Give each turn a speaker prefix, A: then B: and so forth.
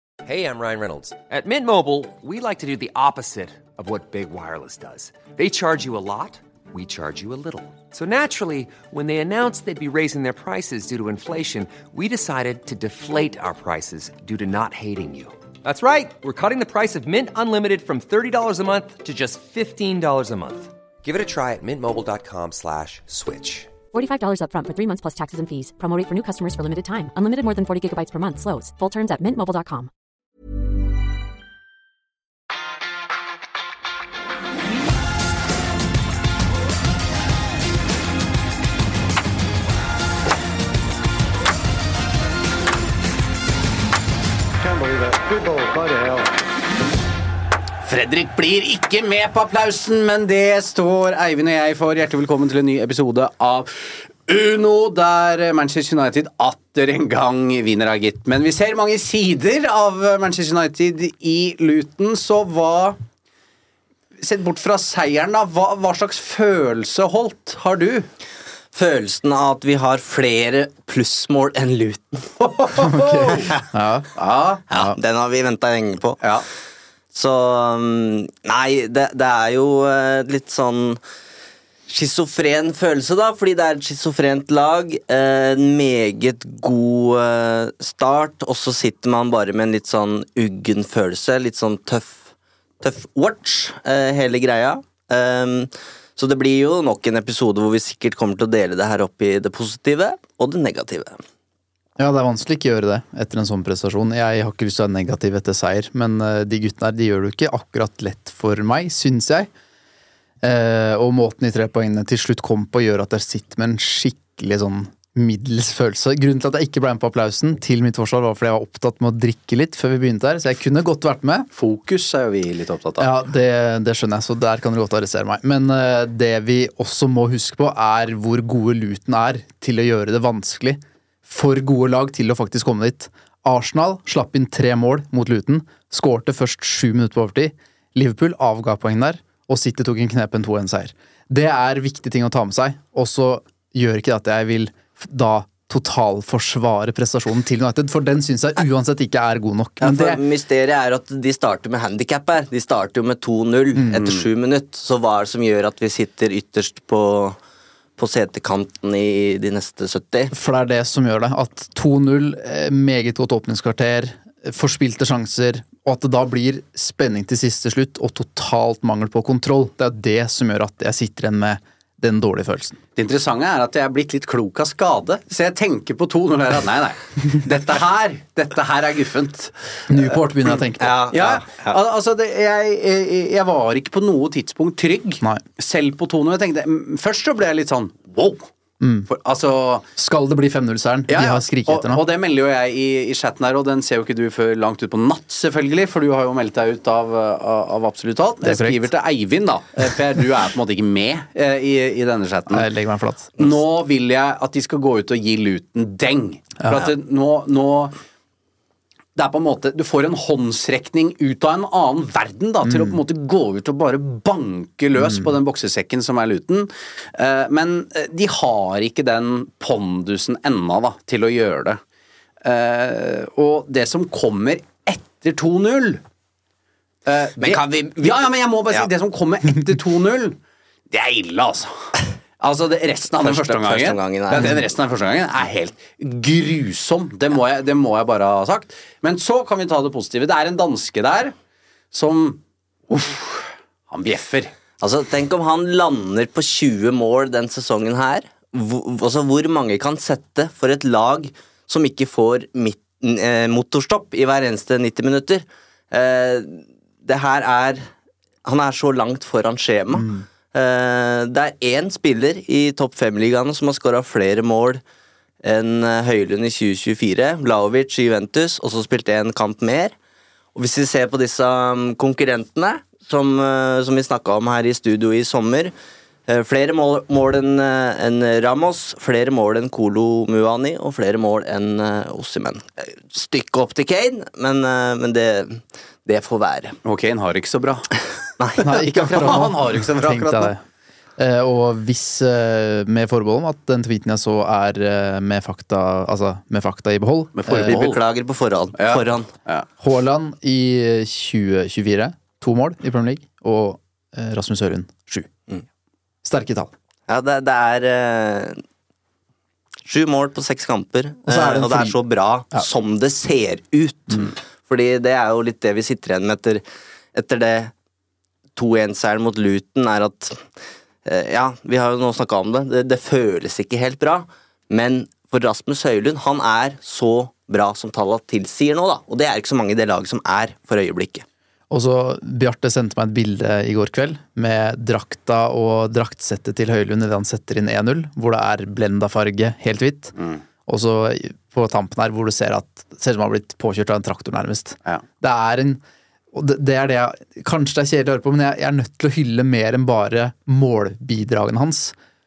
A: Hey, I'm Ryan Reynolds. At Mint Mobile, we like to do the opposite of what Big Wireless does. They charge you a lot, we charge you a little. So naturally, when they announced they'd be raising their prices due to inflation, we decided to deflate our prices due to not hating you. That's right. We're cutting the price of Mint Unlimited from $30 a month to just $15 a month. Give it a try at mintmobile.com slash switch.
B: $45 upfront for three months plus taxes and fees. Promo for new customers for limited time. Unlimited more than 40 gigabytes per month. Slows. Full terms at mintmobile.com.
C: Fredrik blir ikke med på applausen, men det står Eivind og jeg for. Hjertelig velkommen til en ny episode av Uno, der Manchester United atter en gang vinner, av gitt. Men vi ser mange sider av Manchester United i Luton, så hva Sett bort fra seieren, da. Hva, hva slags følelse holdt har du?
D: Følelsen av at vi har flere plussmål enn Luton.
C: Ja.
D: Ja, den har vi venta lenge på.
C: ja.
D: Så um, Nei, det, det er jo eh, litt sånn schizofren følelse, da, fordi det er et schizofrent lag. eh, En meget god eh, start, og så sitter man bare med en litt sånn uggen følelse. Litt sånn tøff, tøff watch, hele greia. Um, så det blir jo nok en episode hvor vi sikkert kommer til å dele det her opp i det positive og det negative.
E: Ja, det er vanskelig ikke å gjøre det etter en sånn prestasjon. Jeg har ikke lyst til å være negativ etter seier, men eh, de guttene her de gjør det jo ikke akkurat lett for meg, syns jeg. Eh, og måten de tre poengene til slutt kom på, gjør at jeg sitter med en skikkelig sånn middels følelse. Grunnen til at jeg ikke ble med på applausen til mitt forsvar, var fordi jeg var opptatt med å drikke litt før vi begynte her, så jeg kunne godt vært med.
C: Fokus er jo vi litt opptatt av.
E: Ja, det, det skjønner jeg, så der kan dere godt arrestere meg. Men uh, det vi også må huske på, er hvor gode Luton er til å gjøre det vanskelig for gode lag til å faktisk komme dit. Arsenal slapp inn tre mål mot Luton, skårte først sju minutter på overtid. Liverpool avga poeng der, og City tok en knepen 2-1-seier. Det er viktige ting å ta med seg, og så gjør ikke det at jeg vil da totalforsvare prestasjonen til United, for den syns jeg uansett ikke er god nok.
D: Ja, for
E: det,
D: Mysteriet er at de starter med handikap her. De starter jo med 2-0 etter sju minutter. Så hva er det som gjør at vi sitter ytterst på, på setekanten i de neste 70?
E: For det er det som gjør det. At 2-0, eh, meget godt åpningskvarter, forspilte sjanser, og at det da blir spenning til siste slutt og totalt mangel på kontroll. Det er det som gjør at jeg sitter igjen med den dårlige følelsen.
C: Det interessante er at jeg er blitt litt klok av skade, så jeg tenker på to når jeg er at nei, nei. Dette her, dette her er guffent.
E: Newport begynner jeg å tenke på.
C: Ja, al altså det, jeg, jeg, var ikke på noe tidspunkt trygg,
E: Nei.
C: selv på 2-0. Jeg tenkte, Først så ble jeg litt sånn wow. For, altså
E: Skal det bli 5-0-seieren?
C: ja,
E: De
C: ja.
E: har skriket etter
C: og,
E: nå.
C: og det melder jo jeg i, i chatten her, og den ser jo ikke du før langt ut på natt, selvfølgelig, for du har jo meldt deg ut av, av, av absolutt alt.
E: Det
C: Jeg skriver til Eivind, da, Per, for du er på en måte ikke med eh, i, i denne chatten.
E: Jeg legger meg flatt.
C: Nå vil jeg at de skal gå ut og gi Luton deng. For at det, nå, nå det er på en måte, Du får en håndsrekning ut av en annen verden da, til å på en måte gå ut og bare banke løs på den boksesekken som er Luton. Uh, men eh, de har ikke den pondusen ennå da, til å gjøre det. Uh, og det som kommer etter 2-0 uh,
D: Men kan vi- vi-
C: Ja, ja, men jeg må bare si
D: Ja.
C: det som kommer etter 2-0, det er ille, altså. Altså, det, Resten av den
D: Første-
C: omgangen,
D: er-
C: ja, den resten av den første omgangen er helt grusom. Det må, jeg, det må jeg bare ha sagt. Men så kan vi ta det positive. Det er en danske der som Uff, han bjeffer.
D: Altså, Tenk om han lander på 20 mål den sesongen her. Hvor, altså, hvor mange kan sette for et lag som ikke får midten, eh, motorstopp i hver eneste 90 minutter? Eh, det her er Han er så langt foran skjema. Eh, det er én spiller i topp fem-ligaene som har skåra flere mål enn eh, Høylund i 2024. Vlaovic i Juventus, og så spilte en kamp mer. Og hvis vi ser på disse um, konkurrentene, som, eh, som vi snakka om her i studio i sommer eh, Flere mål, mål enn en Ramos, flere mål enn Kolo Muani og flere mål enn Ossimen. Stykke opp til Kane, men, eh, men det, det får være.
C: Og Kane har ikke så bra.
D: Nei.
E: Nei, ikke akkurat nå.
C: Han har ikke så bra akkurat
E: nå. det. Eh, og hvis, uh, med forbehold om at den tweeten jeg så er uh, med fakta Altså med fakta i behold
C: Med forbehold.
D: beklager på forhånd.
C: Ja.
D: forhånd.
C: Ja.
E: Haaland i 2024, to mål i Premier League, og Rasmus Hørund sju.
C: Mm.
E: Sterke tall.
D: Ja, det, det er sju mål på seks kamper,
E: så er det
D: og det er så bra
E: Ja.
D: som det ser ut. Fordi det er jo litt det vi sitter igjen med etter, etter det 2-1-seieren mot Luton, er at eh, Ja, vi har jo nå snakka om det. det, det føles ikke helt bra, men for Rasmus Høylund, han er så bra som tallene tilsier nå, da. Og det er ikke så mange i det laget som er for øyeblikket.
E: Og så Bjarte sendte meg et bilde i går kveld med drakta og draktsettet til Høylund idet han setter inn 1-0, hvor det er blenda farge, helt hvitt. Og så på tampen her hvor du ser at ser ut som han har blitt påkjørt av en traktor, nærmest.
C: Ja.
E: Det er en og det, det er det jeg Kanskje det er kjedelig å høre på, men jeg, jeg er nødt til å hylle mer enn bare målbidragene hans.